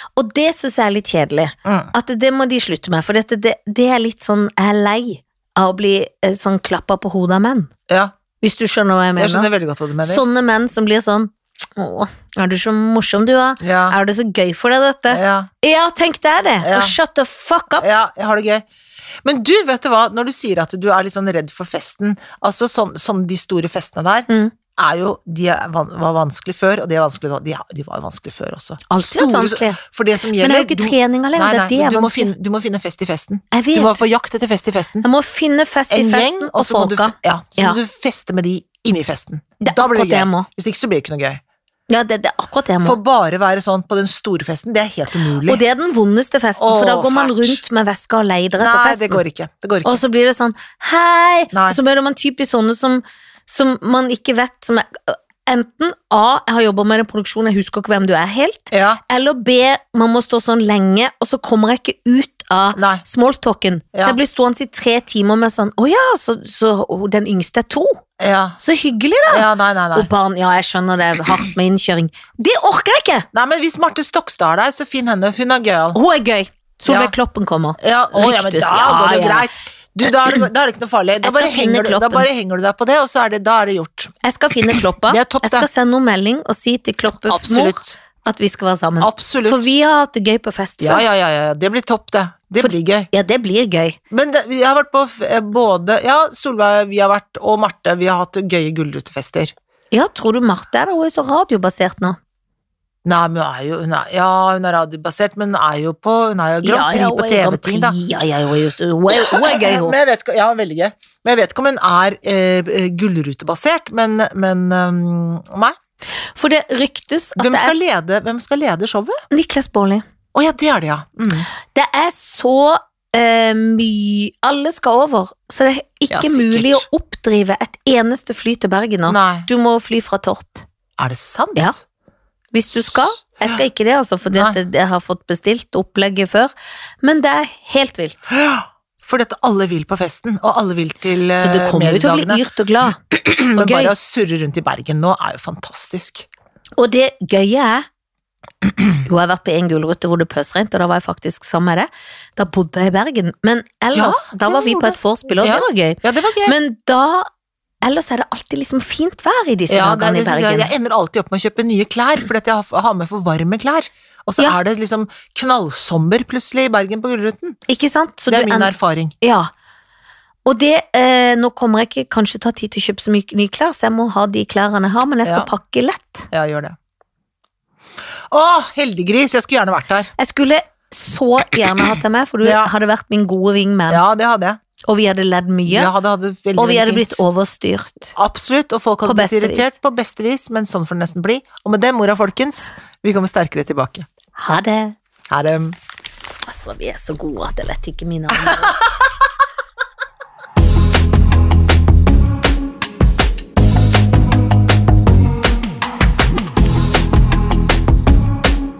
Og det syns jeg er litt kjedelig. Mm. At det må de slutte med, for dette, det, det er litt sånn Jeg er lei av å bli eh, sånn klappa på hodet av menn. Ja, Hvis du skjønner hva jeg jeg mener. skjønner veldig godt hva du mener. Sånne menn som blir sånn Åh, er du så morsom du er? Ja, Er det så gøy for deg dette? ja, Ja, tenk deg det! Ja. Og shut the fuck up! ja, jeg har det gøy. Men du, vet du hva, når du sier at du er litt sånn redd for festen, altså sånn, sånn de store festene der, Mm. er jo, de er, van- var vanskelig før, og de er vanskelig nå. De, har- de var vanskelig før også. Alltid vært Store- vanskelig. For det som gjelder Men jeg har jo ikke du- treninga Nei, lenger, det nei, er det men er du må, vanskelig. finne, du må finne fest i festen. Jeg Du må vet. på jakt etter fest i festen. Jeg må finne fest i En gjeng, festen og og så må du, folka. ja, så Ja. må du feste med de inni festen. Det er Da blir det akkurat det jeg gøy. må. Hvis ikke så blir det ikke noe gøy. Ja, det, det er akkurat det jeg må. For bare være sånn på den store festen, det er helt umulig. Og det er den vondeste festen, for da Åh, går man fælt. rundt med veska og leider etter Nei, festen. det går ikke. Det går ikke. Og så blir det sånn Hei! Nei. Og så møter man typisk sånne som, som man ikke vet som er, Enten A, jeg har jobba med en produksjon, jeg husker ikke hvem du er helt. Ja, Eller B, man må stå sånn lenge, og så kommer jeg ikke ut av nei. smalltalken. Ja. Så jeg blir stående i tre timer med sånn Å ja, så, så å, den yngste er to. Ja, Så hyggelig, da! ja nei, nei, nei. Og barn, ja, jeg skjønner det, er hardt med innkjøring. Det orker jeg ikke! Nei, men hvis Marte Stokstad er der, så finn henne. Hun er gøyal. Hun er gøy. Solveig Ja. Kloppen kommer. Ja, å, ja, men Ryktes, da ja, går det ja. greit. Du, da er det, da er det ikke noe farlig. Da Jeg skal bare, finne henger, du- da kloppen. bare henger du deg på det, og så er det, da er det gjort. Jeg skal finne Kloppa. Det er topp, jeg skal det. sende henne melding og si til Kloppes mor Absolutt. at vi skal være sammen. Absolutt. For vi har hatt det gøy på fest Ja, før. ja, ja, ja. Det blir topp, det. Det For- blir gøy. Ja, det blir gøy. Men det, jeg har vært på f- eh, både Ja, Solveig vi har vært, og Marte, vi har hatt gøye gullrutefester. Ja, tror du Marte er der? Hun er så radiobasert nå. Nei, men hun er jo hun er, Ja, hun er radiobasert, men hun er jo på Hun er jo Grand Prix ja, hun på er Grand TV-ting, da. Prix. Ja, ja, hun er jo så- hun er- hun er gøy, hun. Men jeg vet, ikke- ja, veldig gøy. Men jeg vet ikke om hun er eh, gullrutebasert, men, men um, Nei. For det ryktes at Hvem det skal, er lede, hvem skal lede showet? Niklas Baarli. Å ja, det er det, ja. Mm. Det er så eh, mye Alle skal over, så det er Ja, ikke sikkert. mulig å oppdrive et eneste fly til Bergen nå. Nei. Du må fly fra Torp. Er det sant? Ja. Hvis du skal. Jeg skal ikke det, altså, for Nei. jeg har fått bestilt opplegget før. Men det er helt vilt. For dette alle vil på festen, og alle vil til Så du eh, kommer jo til å bli mediedagene. yrt og glad. Men Og gøy. bare å surre rundt i Bergen nå er jo fantastisk. Og det gøye er Jo, jeg har vært på en gulrute hvor det pøsregnet, og da var jeg faktisk sammen med deg. Da bodde jeg i Bergen. Men ellers, Ja, da det var vi på gjorde et vorspiel, og Ja. det var gøy. Ja, det var gøy. Men da Ellers er det alltid liksom fint vær i disse ja, det, dagene det, i synes jeg, Bergen. jeg ender alltid opp med å kjøpe nye klær, fordi at jeg har, har med for varme klær. Og så Ja. er det liksom knallsommer plutselig i Bergen på Gullruten. Ikke sant? Så Det du er min en- erfaring. Ja. Og det eh, Nå kommer jeg ikke kanskje ta tid til å kjøpe så mye nye klær, så jeg må ha de klærne jeg har, men jeg skal Ja. pakke lett. Ja, gjør det. Å, heldiggris, jeg skulle gjerne vært der. Jeg skulle så gjerne hatt deg med, for du Ja. hadde vært min gode wingman, Ja, det hadde jeg. og vi hadde ledd mye, Jeg hadde, hadde veldig, og vi hadde veldig blitt fint. overstyrt. Absolutt, og folk hadde På blitt beste irritert på beste vis, men sånn får det nesten bli. Og med det, mora folkens, vi kommer sterkere tilbake. Ha det. Ha det. Altså, vi er så gode at jeg vet ikke mine andre.